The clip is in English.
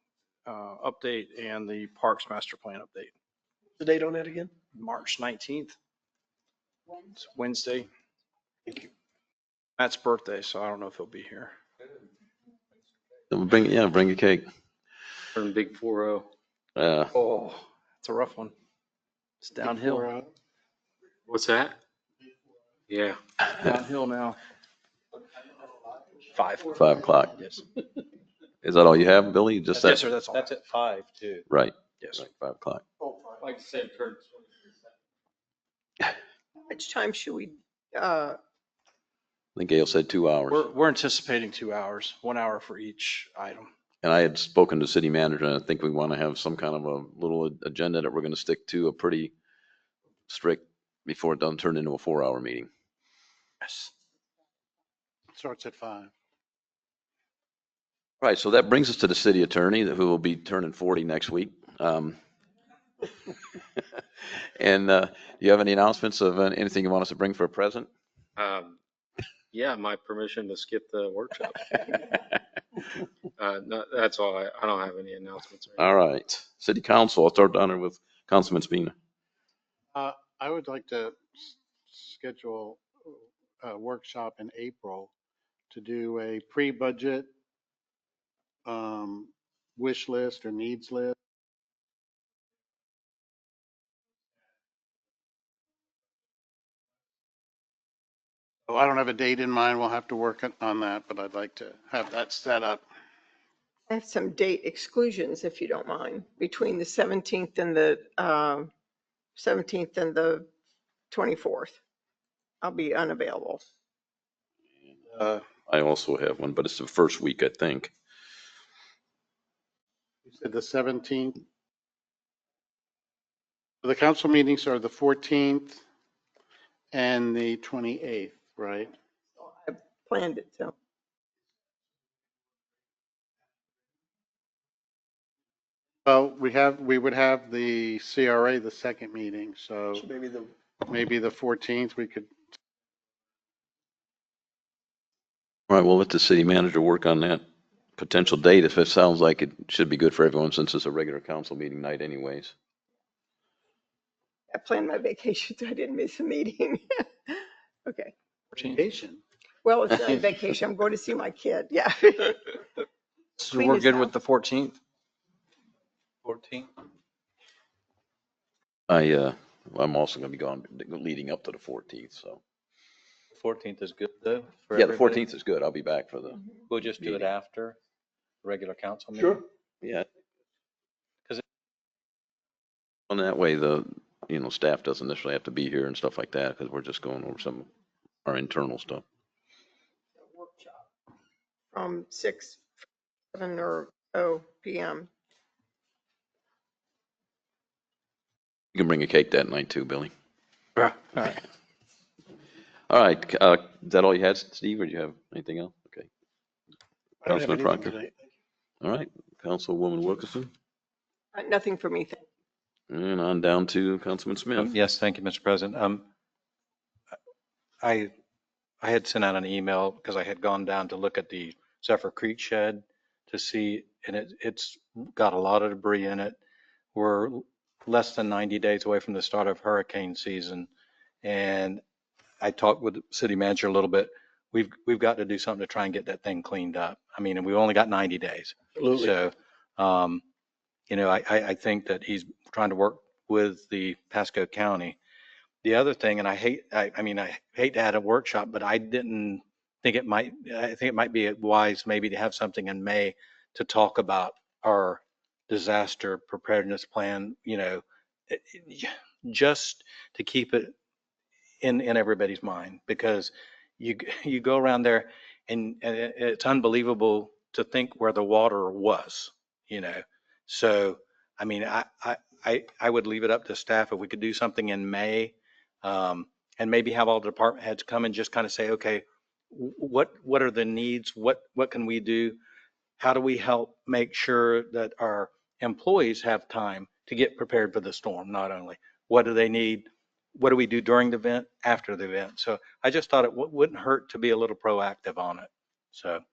uh, update and the parks master plan update, The date on that again? March 19th. It's Wednesday. Thank you. Matt's birthday, so I don't know if he'll be here. Then Bring, yeah, bring a cake. From Big Four O. Uh, Oh, it's a rough one. It's downhill, Or, uh, What's that? Yeah. downhill now. Five. five o'clock. Yes, Is that all you have, Billy? Just yes, that? sir, that's all. That's at five too. Right, Yes. right, five o'clock. Like I said, turn. How much time should we, uh, I think Gail said two hours. We're, we're anticipating two hours, one hour for each item. And I had spoken to city manager and I think we want to have some kind of a little agenda that we're going to stick to a pretty strict before it doesn't turn into a four hour meeting. Yes. Starts at five. Right, so that brings us to the city attorney, who will be turning 40 next week. Um, And uh, do you have any announcements of uh, anything you want us to bring for a present? Um, yeah, my permission to skip the workshop. Uh, no, that's all. I, I don't have any announcements. or anything. All right, city council, I'll start down there with Councilman Spina. I would like to s- schedule a workshop in April to do a pre-budget um, wish list or needs list. Oh, I don't have a date in mind. We'll have to work on- on that, but I'd like to have that set up. I have some date exclusions, if you don't mind, between the 17th and the, um, 17th and the 24th. I'll be unavailable. Uh, I also have one, but it's the first week, I think. You said the 17th? The council meetings are the 14th and the 28th, right? Planned it, so. Well, we have, we would have the CRA, the second meeting, so So maybe the, maybe the 14th, we could, All right, we'll let the city manager work on that potential date if it sounds like it should be good for everyone since it's a regular council meeting night anyways. I planned my vacation, so I didn't miss a meeting. Okay. vacation. Well, it's not a vacation. I'm going to see my kid. Yeah. So Clean we're this good out. with the 14th? Fourteen. I, uh, I'm also going to be gone leading up to the 14th, so. Fourteenth is good though. for Yeah, the everybody. 14th is good. I'll be back for the, We'll just do it meeting. after the regular council meeting. sure. yeah. 'Cause it- And that way, the, you know, staff doesn't necessarily have to be here and stuff like that, because we're just going over some, our internal stuff. From 6, 7 or 0 PM. You can bring a cake that night too, Billy. Yeah. All right. All right, uh, is that all you had, Steve, or do you have anything else? Okay, I don't have Councilman anything Proctor. tonight. all right, Councilwoman Wilkerson, Uh, Nothing for me. thank- and on down to Councilman Um, Smith. Yes, thank you, Mr. President. Um, I, I had sent out an email because I had gone down to look at the Zephyr Creek shed to see, and it, it's got a lot of debris in it. We're less than 90 days away from the start of hurricane season. And I talked with the city manager a little bit. We've, we've got to do something to try and get that thing cleaned up. I mean, and we've only got 90 days. Absolutely. So, um, you know, I, I, I think that he's trying to work with the Pasco County. The other thing, and I hate, I, I mean, I hate to add a workshop, but I didn't think it might, I think it might be wise maybe to have something in May to talk about our disaster preparedness plan, you know, it- it- just to keep it in, in everybody's mind, because you, you go around there and, and it- it's unbelievable to think where the water was, you know? So, I mean, I, I, I, I would leave it up to staff if we could do something in May. Um, and maybe have all the department heads come and just kind of say, okay, wh- what, what are the needs? What, what can we do? How do we help make sure that our employees have time to get prepared for the storm? Not only, what do they need? What do we do during the event, after the event? So I just thought it wou- wouldn't hurt to be a little proactive on it. So.